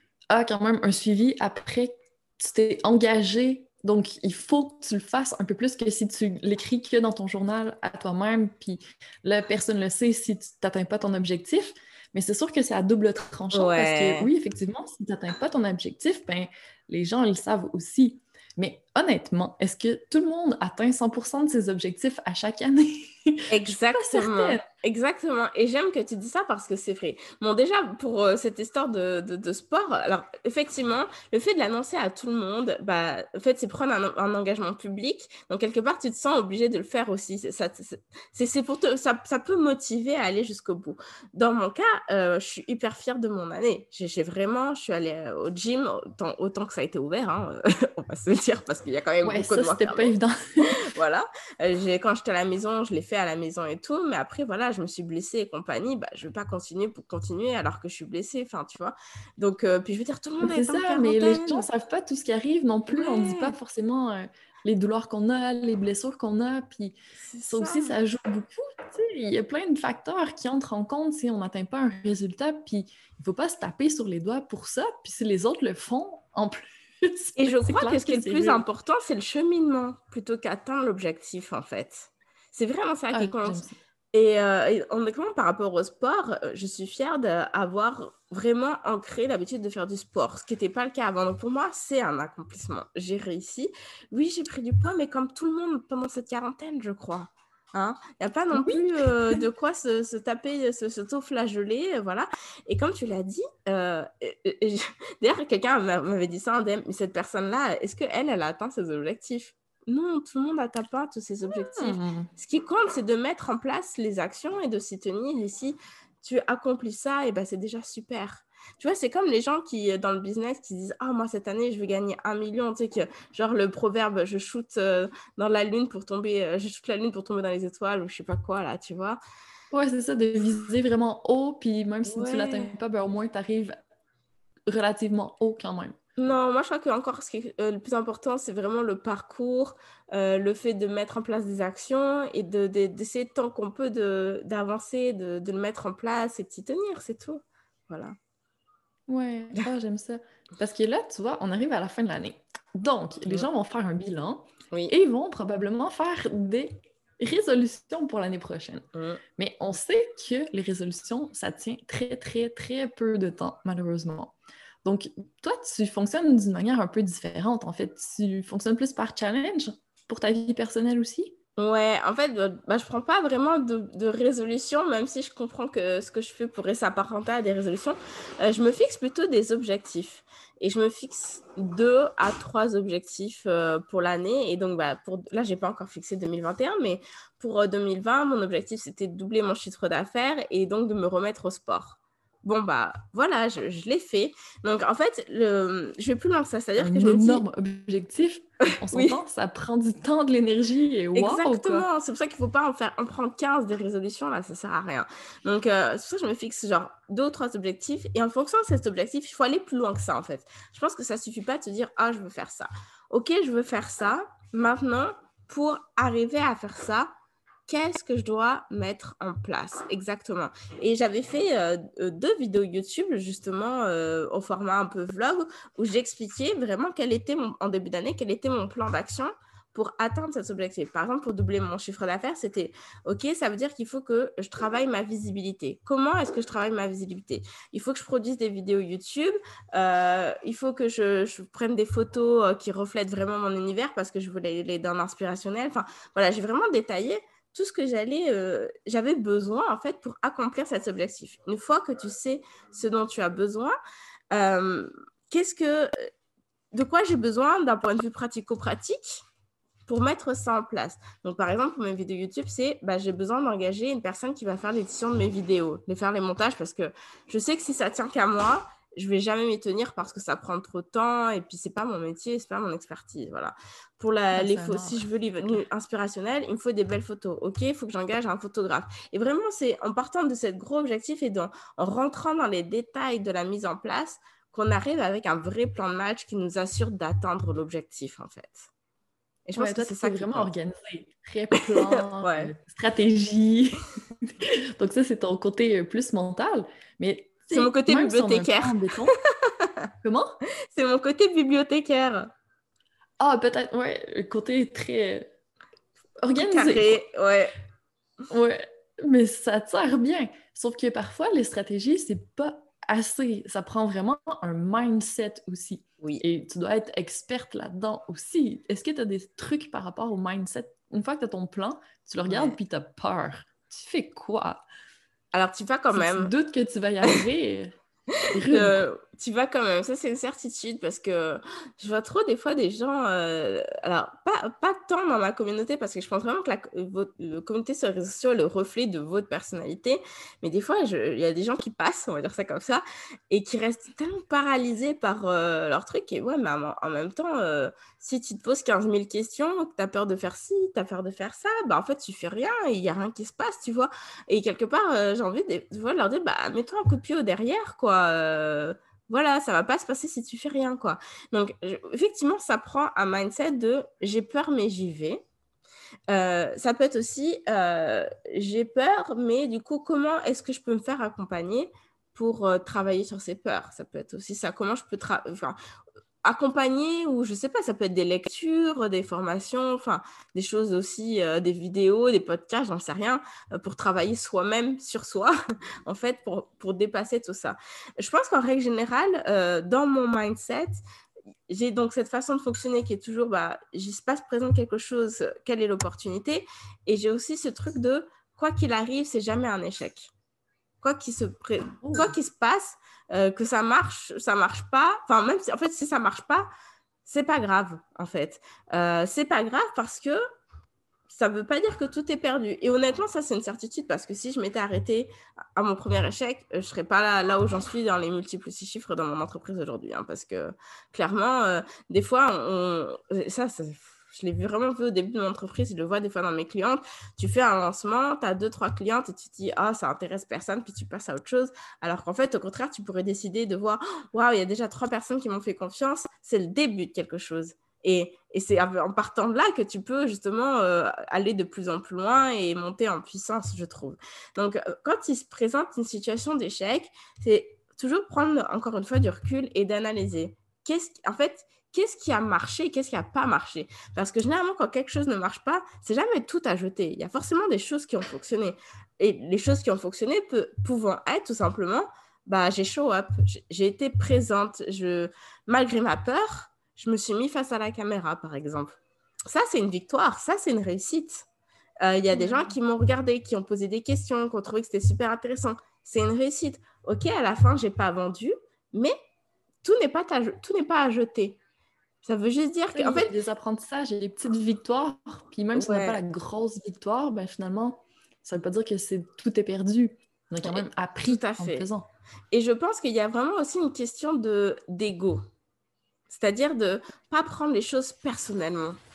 as quand même un suivi après, tu t'es engagé. Donc, il faut que tu le fasses un peu plus que si tu l'écris que dans ton journal à toi-même, puis la personne le sait si tu n'atteins pas ton objectif. Mais c'est sûr que c'est à double tranchant parce que oui, effectivement, si tu n'atteins pas ton objectif, ben, les gens ils le savent aussi. Mais honnêtement, est-ce que tout le monde atteint 100% de ses objectifs à chaque année? Exactement. Exactement. Et j'aime que tu dis ça parce que c'est vrai. Bon, déjà, pour euh, cette histoire de, de, sport, alors effectivement, le fait de l'annoncer à tout le monde, bah, en fait, c'est prendre un, engagement public. Donc, quelque part, tu te sens obligé de le faire aussi. Ça, c'est pour te, ça, ça, peut motiver à aller jusqu'au bout. Dans mon cas, euh, je suis hyper fière de mon année. J'ai vraiment, je suis allée euh, au gym autant, autant, que ça a été ouvert, hein, on va se le dire, parce qu'il y a quand même beaucoup ça, de c'était pas évident. voilà. quand j'étais à la maison, je l'ai fait à la maison et tout. Mais après, voilà, je me suis blessée et compagnie, bah, je ne vais pas continuer pour continuer alors que je suis blessée, enfin, tu vois. Donc, euh, puis je veux dire, tout le monde est, ça, mais les gens ne savent pas tout ce qui arrive non plus. On ne dit pas forcément euh, les douleurs qu'on a, les blessures qu'on a, puis ça, aussi, ça joue beaucoup. Il y a plein de facteurs qui entrent en compte si on n'atteint pas un résultat, puis il ne faut pas se taper sur les doigts pour ça, puis si les autres le font, en plus. Et je crois que ce qui est le plus important, c'est le cheminement plutôt qu'atteindre l'objectif, en fait. C'est vraiment ça qui ah, compte. Et, euh, honnêtement, par rapport au sport, euh, je suis fière d'avoir vraiment ancré l'habitude de faire du sport, ce qui n'était pas le cas avant. Donc pour moi, c'est un accomplissement. J'ai réussi. Oui, j'ai pris du poids, mais comme tout le monde pendant cette quarantaine, je crois. Hein Il n'y a pas non plus euh, de quoi se, se taper, se, se flageller voilà. Et comme tu l'as dit, d'ailleurs, quelqu'un m'avait dit ça en DM, mais cette personne-là, est-ce qu'elle, elle a atteint ses objectifs? Non, tout le monde n'atteint pas tous ses objectifs. Ah. Ce qui compte, c'est de mettre en place les actions et de s'y tenir. Et si tu accomplis ça, et ben c'est déjà super. Tu vois, c'est comme les gens qui, dans le business, qui disent Ah, moi, cette année, je vais gagner un million. Tu sais, que, genre le proverbe Je shoot euh, dans la lune pour tomber, euh, je shoot la lune pour tomber dans les étoiles, ou je sais pas quoi, là, tu vois. Ouais, c'est ça, de viser vraiment haut, puis même si tu tu l'atteins pas, ben, au moins, tu arrives relativement haut quand même. Non, moi je crois que encore ce qui est euh, le plus important, c'est vraiment le parcours, euh, le fait de mettre en place des actions et de, d'essayer tant qu'on peut d'avancer, de, de, le mettre en place et de s'y tenir, c'est tout. Voilà. Ouais, ah, j'aime ça. Parce que là, tu vois, on arrive à la fin de l'année. Donc, les gens vont faire un bilan Oui. et ils vont probablement faire des résolutions pour l'année prochaine. Mm. Mais on sait que les résolutions, ça tient très, très, très peu de temps, malheureusement. Donc, toi, tu fonctionnes d'une manière un peu différente, en fait. Tu fonctionnes plus par challenge pour ta vie personnelle aussi? Ouais, en fait, bah, bah, je prends pas vraiment de, de résolution, même si je comprends que ce que je fais pourrait s'apparenter à des résolutions. Euh, je me fixe plutôt des objectifs. Et je me fixe deux à trois objectifs euh, pour l'année. Et donc, bah, pour... là, j'ai pas encore fixé 2021, mais pour euh, 2020, mon objectif, c'était de doubler mon chiffre d'affaires et donc de me remettre au sport. Bon, bah voilà, je, je l'ai fait. Donc, en fait, le... je vais plus loin que ça. C'est-à-dire que je me dis... énorme objectif. On Oui. s'entend, ça prend du temps, de l'énergie et wow. Exactement, c'est pour ça qu'il faut pas en faire en prendre 15 des résolutions là, ça sert à rien. Donc euh, c'est pour ça que je me fixe genre deux ou trois objectifs et en fonction de cet objectif, il faut aller plus loin que ça en fait. Je pense que ça suffit pas de se dire ah je veux faire ça. OK, je veux faire ça. Maintenant, pour arriver à faire ça, qu'est-ce que je dois mettre en place exactement Et j'avais fait euh, euh, deux vidéos YouTube justement euh, au format un peu vlog où j'expliquais vraiment quel était mon en début d'année quel était mon plan d'action pour atteindre cet objectif. Par exemple, pour doubler mon chiffre d'affaires, c'était OK, ça veut dire qu'il faut que je travaille ma visibilité. Comment est-ce que je travaille ma visibilité? Il faut que je produise des vidéos YouTube, il faut que je, je prenne des photos qui reflètent vraiment mon univers parce que je voulais les dans l'inspirationnel. Enfin, voilà, j'ai vraiment détaillé tout ce que j'allais, euh, j'avais besoin en fait pour accomplir cet objectif. Une fois que tu sais ce dont tu as besoin, euh, qu'est-ce que, de quoi j'ai besoin d'un point de vue pratico-pratique pour mettre ça en place? Donc, par exemple, pour mes vidéos YouTube, c'est bah, j'ai besoin d'engager une personne qui va faire l'édition de mes vidéos, de faire les montages, parce que je sais que si ça tient qu'à moi, je vais jamais m'y tenir parce que ça prend trop de temps et puis c'est pas mon métier, c'est pas mon expertise, voilà. Pour la, Ah, les photos, si je veux les inspirationnel, il me faut des belles photos. Ok, il faut que j'engage un photographe. Et vraiment, c'est en partant de ce gros objectif et dans- en rentrant dans les détails de la mise en place qu'on arrive avec un vrai plan de match qui nous assure d'atteindre l'objectif en fait. Et je pense Ouais, que c'est ça vraiment organisé. Très plan, Ouais. euh, stratégie. Donc ça, c'est ton côté euh, plus mental. Mais C'est mon côté même bibliothécaire. béton- Comment? C'est mon côté bibliothécaire. Ah, peut-être, ouais, le côté très euh, organisé. Carré, ouais. Ouais, mais ça sert bien. Sauf que parfois, les stratégies, c'est pas assez. Ça prend vraiment un mindset aussi. Oui. Et tu dois être experte là-dedans aussi. Est-ce que tu as des trucs par rapport au mindset? Une fois que tu as ton plan, tu le regardes Ouais. puis tu as peur. Tu fais quoi? Alors, tu vas quand même. tu doutes que tu vas y arriver. Euh, tu vas quand même, ça c'est une certitude parce que je vois trop des fois des gens, euh, alors pas, pas tant dans ma communauté parce que je pense vraiment que la, votre, le communauté sur les réseaux sociaux est le reflet de votre personnalité, mais des fois il y a des gens qui passent, on va dire ça comme ça, et qui restent tellement paralysés par euh, leur truc et ouais, mais en, même temps, euh, si tu te poses 15 000 questions, que tu as peur de faire ci, tu as peur de faire ça, bah en fait tu fais rien il n'y a rien qui se passe, tu vois. Et quelque part, euh, j'ai envie de, vois, de leur dire, bah mets-toi un coup de pied au derrière, quoi. Voilà, ça va pas se passer si tu fais rien, quoi. Donc, effectivement, ça prend un mindset de j'ai peur, mais j'y vais. Euh, ça peut être aussi euh, j'ai peur, mais du coup, comment est-ce que je peux me faire accompagner pour euh, travailler sur ces peurs? Ça peut être aussi ça. Comment je peux enfin, accompagner ou je sais pas, ça peut être des lectures, des formations, enfin des choses aussi, euh, des vidéos, des podcasts, j'en sais rien, euh, pour travailler soi-même sur soi, en fait, pour, dépasser tout ça. Je pense qu'en règle générale, euh, dans mon mindset, j'ai donc cette façon de fonctionner qui est toujours, bah, il se passe présent quelque chose, quelle est l'opportunité Et j'ai aussi ce truc de, quoi qu'il arrive, c'est jamais un échec. Quoi qu'il se, pré- Oh. quoi qu'il se passe, euh, que ça marche, ça marche pas, enfin même si, en fait, si ça marche pas, c'est pas grave, en fait. Euh, c'est pas grave parce que ça veut pas dire que tout est perdu. Et honnêtement, ça, c'est une certitude parce que si je m'étais arrêtée à mon premier échec, euh, je serais pas là, là où j'en suis dans les multiples six chiffres dans mon entreprise aujourd'hui. hein, parce que clairement, euh, des fois, on... ça, ça- je l'ai vraiment vu au début de mon entreprise, je le vois des fois dans mes clientes. Tu fais un lancement, tu as deux, trois clientes et tu te dis, ah, ça intéresse personne, puis tu passes à autre chose. Alors qu'en fait, au contraire, tu pourrais décider de voir, waouh, il y a déjà trois personnes qui m'ont fait confiance. C'est le début de quelque chose. Et, et c'est en partant de là que tu peux justement euh, aller de plus en plus loin et monter en puissance, je trouve. Donc, euh, quand il se présente une situation d'échec, c'est toujours prendre encore une fois du recul et d'analyser. Qu'est-ce, en fait, qu'est-ce qui a marché, qu'est-ce qui n'a pas marché. Parce que généralement, quand quelque chose ne marche pas, c'est jamais tout à jeter. Il y a forcément des choses qui ont fonctionné. Et les choses qui ont fonctionné pouvant être tout simplement, bah, j'ai show up, j'ai été présente. Je, malgré ma peur, je me suis mis face à la caméra, par exemple. Ça, c'est une victoire, ça, c'est une réussite. Euh, il y a des gens qui m'ont regardé, qui ont posé des questions, qui ont trouvé que c'était super intéressant. C'est une réussite. Ok, à la fin, j'ai pas vendu, mais tout n'est pas, tout n'est pas à jeter. Ça veut juste dire qu'en fait... des apprentissages et des petites victoires. Puis même si on n'a pas la grosse victoire, ben finalement, ça ne veut pas dire que c'est tout est perdu. On a quand même appris tout à fait. en faisant. Et je pense qu'il y a vraiment aussi une question de d'ego. C'est-à-dire de ne pas prendre les choses personnellement